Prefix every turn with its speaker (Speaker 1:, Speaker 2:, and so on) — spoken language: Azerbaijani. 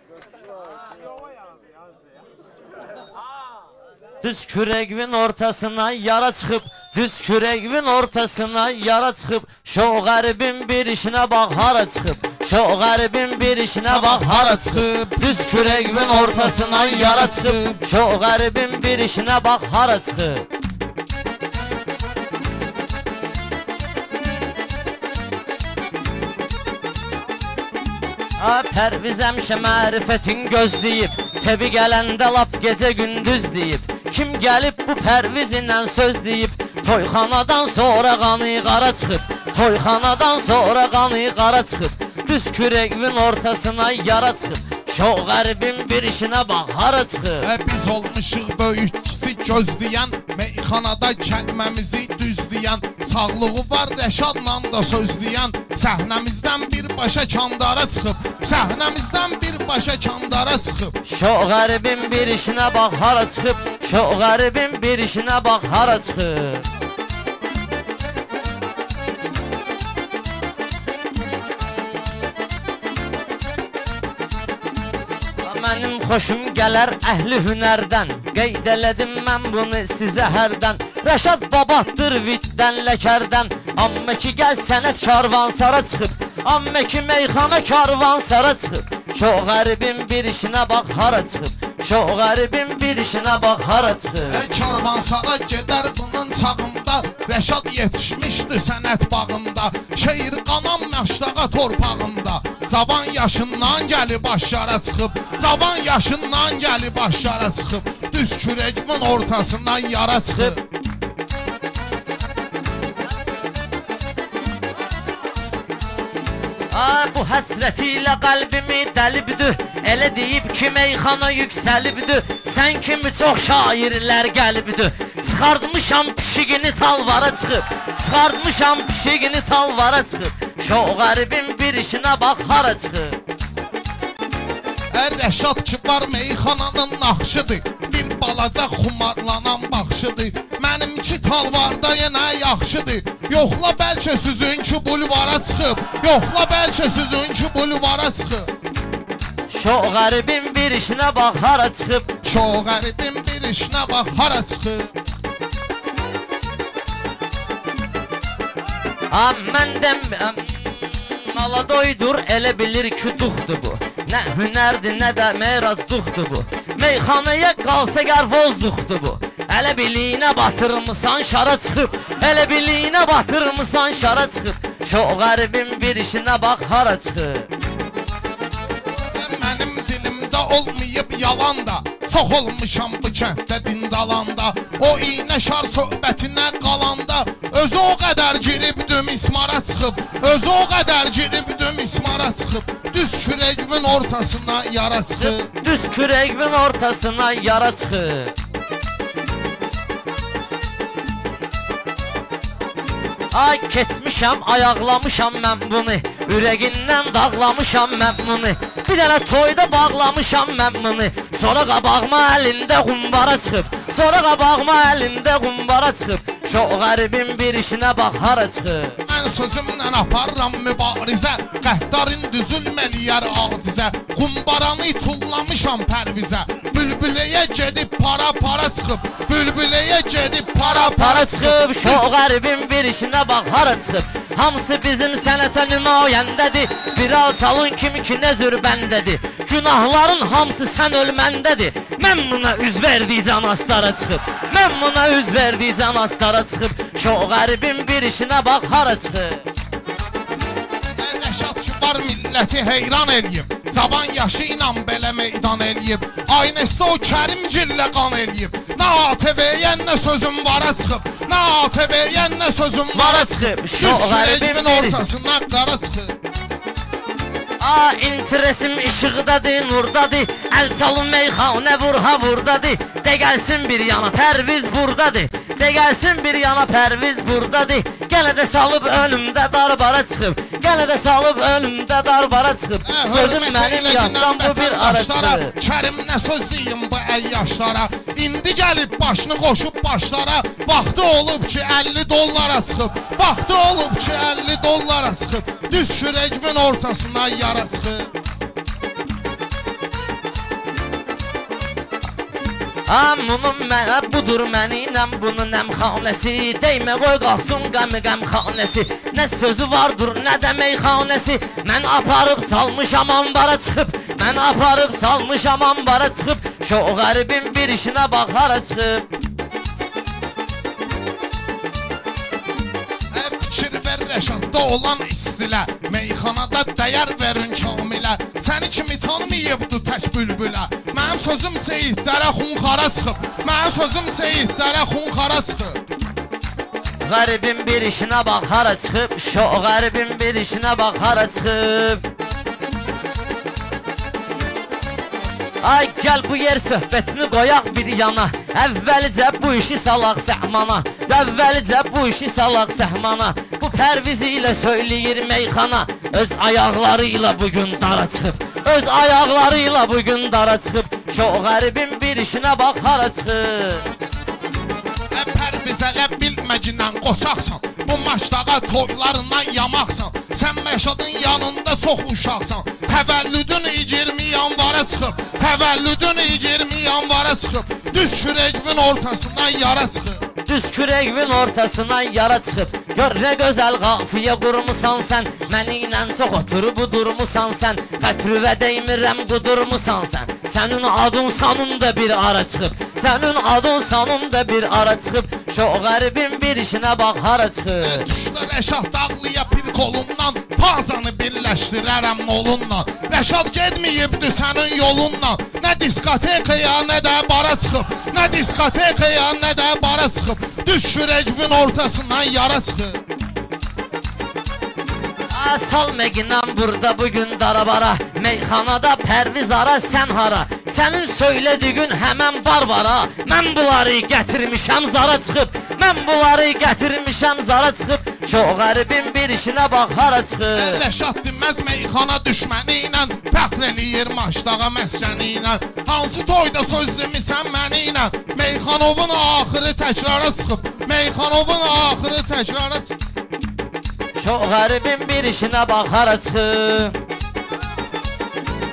Speaker 1: Düz küreğin ortasına yara çıkıp Düz küreğin ortasına yara çıkıp Şu garibin bir işine bak hara çıkıp Şu garibin bir işine bak hara çıkıp Düz küreğin ortasına yara çıkıp Şu garibin bir işine bak hara çıkıp Ha Perviz həmişə mərifətin gözləyib Tebi gələndə lap gecə gündüz deyib Kim gəlib bu Pərviz ilə söz deyib Toyxanadan sonra qanı qara çıxıb Toyxanadan sonra qanı qara çıxıb Düz kürəyin ortasına yara çıxıb Şoq qəribin bir işinə bax hara çıxıb
Speaker 2: Hə biz olmuşuq böyük kiçik gözləyən Meyxanada kəlməmizi düzləyən Sağlığı var Rəşadla da sözləyən Səhnəmizdən birbaşa kandara çıxıb Səhnəmizdən birbaşa kandara çıxıb.
Speaker 1: Şoq qəribin bir işinə bax hara çıxıb? Şoq qəribin bir işinə bax hara çıxıb? Mənim xoşum gələr əhli hünərdən Qeyd elədim mən bunu sizə hərdən. Rəşad babatdır viddən ləkərdən. Amma ki gəl sənət karvansara çıxıb. Amma ki meyxana karvansara çıxıb. Çox qəribin bir işinə bax hara çıxıb? Çox qəribin bir işinə bax hara çıxıb?
Speaker 2: Hə karvansara gedər bunun çağında. Rəşad yetişmişdi sənət bağında. Şeir qanan məştaqa torpağında Cavan yaşından gəlib aşara çıxıb Cavan yaşından gəlib aşara çıxıb Düz kürəyimin ortasından yara çıxıb.
Speaker 1: Ay bu həsrəti ilə qəlbimi dəlibdü Elə deyib ki meyxana yüksəlibdü Sən kimi çox şairlər gəlibdü Çıxardmışam pişigini talvara çıxıb Çıxardmışam pişigini talvara çıxıb Şoq qəribin bir işinə bax hara çıxıb
Speaker 2: Hər Rəşad ki var meyxananın naxşıdır. Bir balaca xumarlanan baxışıdır Mənimki talvarda yenə yaxşıdır. Yoxla bəlkə sizin ki bulvara çıxıb. Yoxla bəlkə sizin ki bulvara çıxıb.
Speaker 1: Şoq qəribin bir işinə bax hara çıxıb
Speaker 2: Çox qəribin bir işinə bax hara çıxıb
Speaker 1: Am məndən Maladoydur elə bilir ki duxdur bu. Nə hünərdir nə də merazduqdur bu. Meyxanaya qalsa qarvozduqdur bu. Elə biliyinə batırmısan şara çıxıb. Elə biliyinə batırmısan şara çıxıb. Çox qəribin bir işinə bax hara çıxıb
Speaker 2: olmayıb yalan da Çox olmuşam bu kənddə dindalanda O iynə şar söhbətinə qalanda Özü o qədər giribdim ismara çıxıb. Özü o qədər giribdim ismara çıxıb. Düz kürəyimin ortasına yara çıxıb.
Speaker 1: Düz kürəyimin ortasına yara çıxıb. Ay keçmişəm, ayaqlamışam mən bunu Ürəgindən dağlamışam mən bunu Bir dənə toyda bağlamışam mən bunu Sonra qabağıma əlində qumbara çıxıb Sonra qabağıma əlində qumbara çıxıb Şoq qəribin bir işinə bax hara çıxıb
Speaker 2: Mən sözümlə aparıram mübarizə Qəhdarin düzülməliyər acizə Qumbaranı tullamışam pərvizə. Bülbüləyə gedib para para çıxıb. Bülbüləyə gedib para para
Speaker 1: Para
Speaker 2: çıxıb.
Speaker 1: Şoq qəribin bir işinə bax hara çıxıb? Hamısı bizim sənətə nümayəndədir. Bir alçalın kimi ki nə zürbəndədir Günahların hamısı sən ölməndədir. Mən buna üz verdiycən astara çıxıb. Mən buna üz verdiycən astara çıxıb Şoq qəribin bir işinə bax hara
Speaker 2: ki var milləti heyran eləyib. Cavan yaşı ilə belə meydan eləyib. Aynəsdə o Kərim gillə qan eləyib. Nə ATV-yə nə sözüm vara çıxıb. Nə ATV-yə nə sözüm vara çıxıb. Düz
Speaker 1: biri.
Speaker 2: ortasından qara çıxıb
Speaker 1: A interesim işıqdadır, nurdadır. Əl çalın meyxanə vur ha burdadır. De gəlsin bir yana pərviz burdadır. De gəlsin bir yana pərviz burdadır. Gələ də salıb önümdə darbara çıxıb Yenə də salıb önümdə darbara çıxıb
Speaker 2: Ə,
Speaker 1: Sözüm mənim yandan bu bir ara çıxıb
Speaker 2: Kərim nə söz deyim bu əyyaşlara İndi gəlib başını qoşub başlara. Vaxtı olub ki 50 dollara çıxıb Vaxtı olub ki 50 dollara çıxıb Düz kürəyimin ortasına yara çıxıb
Speaker 1: Ammunun mənə budur mənimlə bunun əmxanəsi Deymə qoy qalsın qəmi qəmxanəsi Nə sözü vardır nə də meyxanəsi. Mən aparıb salmışam ambara çıxıb. Mən aparıb salmışam ambara çıxıb. Şo qəribin bir işinə bax hara çıxıb?
Speaker 2: Fikir ver Rəşadda olan istilə. Meyxanada dəyər verin kamilə. Səni kimi tanımayıbdı tək bülbülə Mənim sözüm seyidlərə xunxara çıxıb. Mənim sözüm seyidlərə xunxara çıxıb.
Speaker 1: Qəribin bir işinə bax hara çıxıb? Şo qəribin bir işinə bax hara çıxıb? Ay gəl bu yer söhbətini qoyaq bir yana. Əvvəlicə bu işi salaq səhmana. Əvvəlicə bu işi salaq səhmana. Bu pərvizi ilə söyləyir meyxana. Öz ayaqları ilə bugün dara çıxıb. Öz ayaqları ilə bugün dara çıxıb Şo qəribin bir işinə bax hara çıxıb
Speaker 2: Ə pərvizələ bilməginən qoçaqsan Bu maçdağa toylarından yamaqsan Sən Məşadın yanında çox uşaqsan Təvəllüdün 20 yanvara çıxıb Təvəllüdün 20 yanvara çıxıb Düz kürəyimin ortasından yara çıxıb
Speaker 1: Düz kürəyimin ortasından yara çıxıb Gör nə gözəl qafiyə qurmusan sən Məni ilə çox oturub durmusan sən Qətrüvə deymirəm qudurmusan sən Sənin adın sanın da bir ara çıxıb Sənin adın sanın da bir ara çıxıb Şo qəribin bir işinə bax hara çıxıb
Speaker 2: Düşdə Rəşad dağlıya bir kolundan Fazanı birləşdirərəm molunla Rəşad getməyibdi sənin yolunla Nə diskotekaya, nə də bara çıxıb Nə diskotekaya, nə də bara çıxıb Düz kürəyimin ortasından yara çıxıb
Speaker 1: Sal məginən burada bugün darabara. Meyxanada pərviz ara sən hara? Sənin söylədiyin həmən barbara. Mən bunları gətirmişəm zara çıxıb. Mən bunları gətirmişəm zara çıxıb. Şo qəribin bir işinə bax hara çıxıb
Speaker 2: Rəşad dinməz meyxana düşməni ilə. Fəxr eləyir maçdağa məskəni ilə. Hansı toyda söz demisən məni ilə? Meyxanovun axırı təkrara çıxıb. Meyxanovun axırı təkrara çıxıb
Speaker 1: Şo qəribin bir işinə bax hara çıxıb